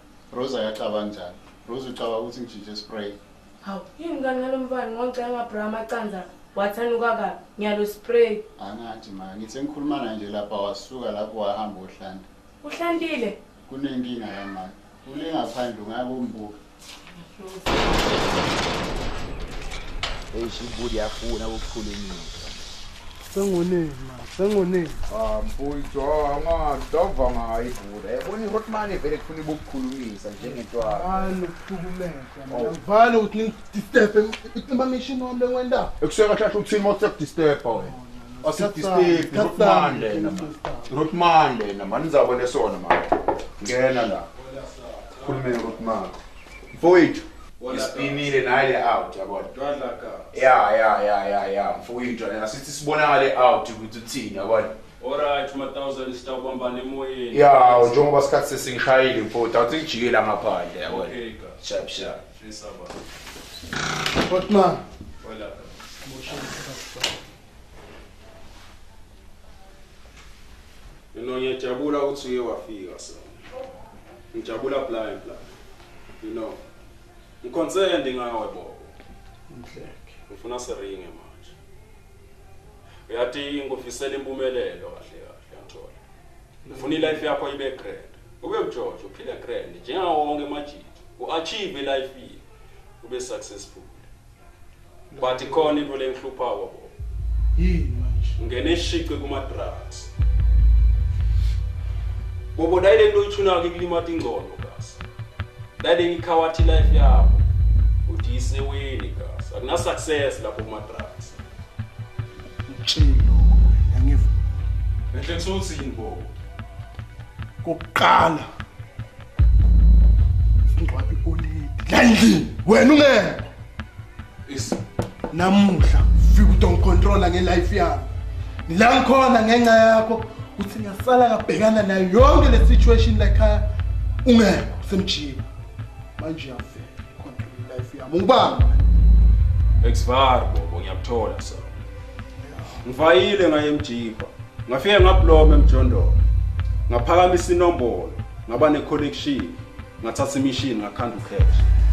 rosa yacaba njani? Rosa ucaba ukuthi ngijintshe ispray hawu yini kani ngalo mfana ngongicela ngabhura amacanza wathanuka kabi nyalo spray. Angathi ma ngithe ngikhuluma naye nje lapha wasuka lapho wahamba uhlanda uhlantile? Kunenkinga yamani ulengaphandle ungabe umbuka. Eyi shibuli yafuna kukhulu enyini sengone ma sengone ah, mbuzo ngadova ngayo ibhula yabona iRotman vele kufuna ibokukhulumisa njengentwana. Anokuhlukumeza ngibhale oh. ukuthi ngidisturbe imamishini wami lengiwenda ekuseka kahle uthini uma usekudisturba wena oh, asedisturb iRotman lena iRotman lena mani nizabone sona manje ngena la. Khulume iRotman mfowethu. Isipinile naye le out yabona ya ya ya ya ya mfowethu yena sithi sibonakale out ukuthi uthini yabona Alright, ma 1000 sitabambana emoyeni. ya njengoba sikhathi sesingishayile mfowethu awuthi ngijikela ngaphandle yabona Okay, ka. shap shap Nisaba. hotman Wala ka. Mina ngiyajabula ukuthi uye wafika sana. Ngijabula blind blind. You know. Ngiconcerned ngawe bobo. mhleke Ngifuna siringe manje. Uyathi ngofisela impumelelo kahle kahle ngithola. Ngifuna ilife yakho ibe grand. Ube uJojo uphile grand njengawo wonke amajiti. Uachieve life yakho. Ube successful. But ikhona into lengihluphayo bobo. yini manje ngene eshiqe kuma drugs bobo dayile into oyithunaka ikulimata ingcondo kasi dayile ikhawathi life yabo uthi iseweni kasi akunasuccess lapho kuma drugs utshilo wena ngiva enhle kusothini bobo kokuqala singcwabi oledi. La wena ungekho is namuhla fika utongicontrola ngelife yami. La ngikhona ngenxa yakho uthi ngasala ngabhekana nayo yonke le situation lakhaya ungekho semjini manje uyafela control life yami. Ungibamba exvar bobo ngiyakuthola sa ngivayile ngaye emjipa ngafike ngabloma emjondolo. Ngaphakamisa inombolo ngaba ne-connection ngathatha imishini ngakhanda ucash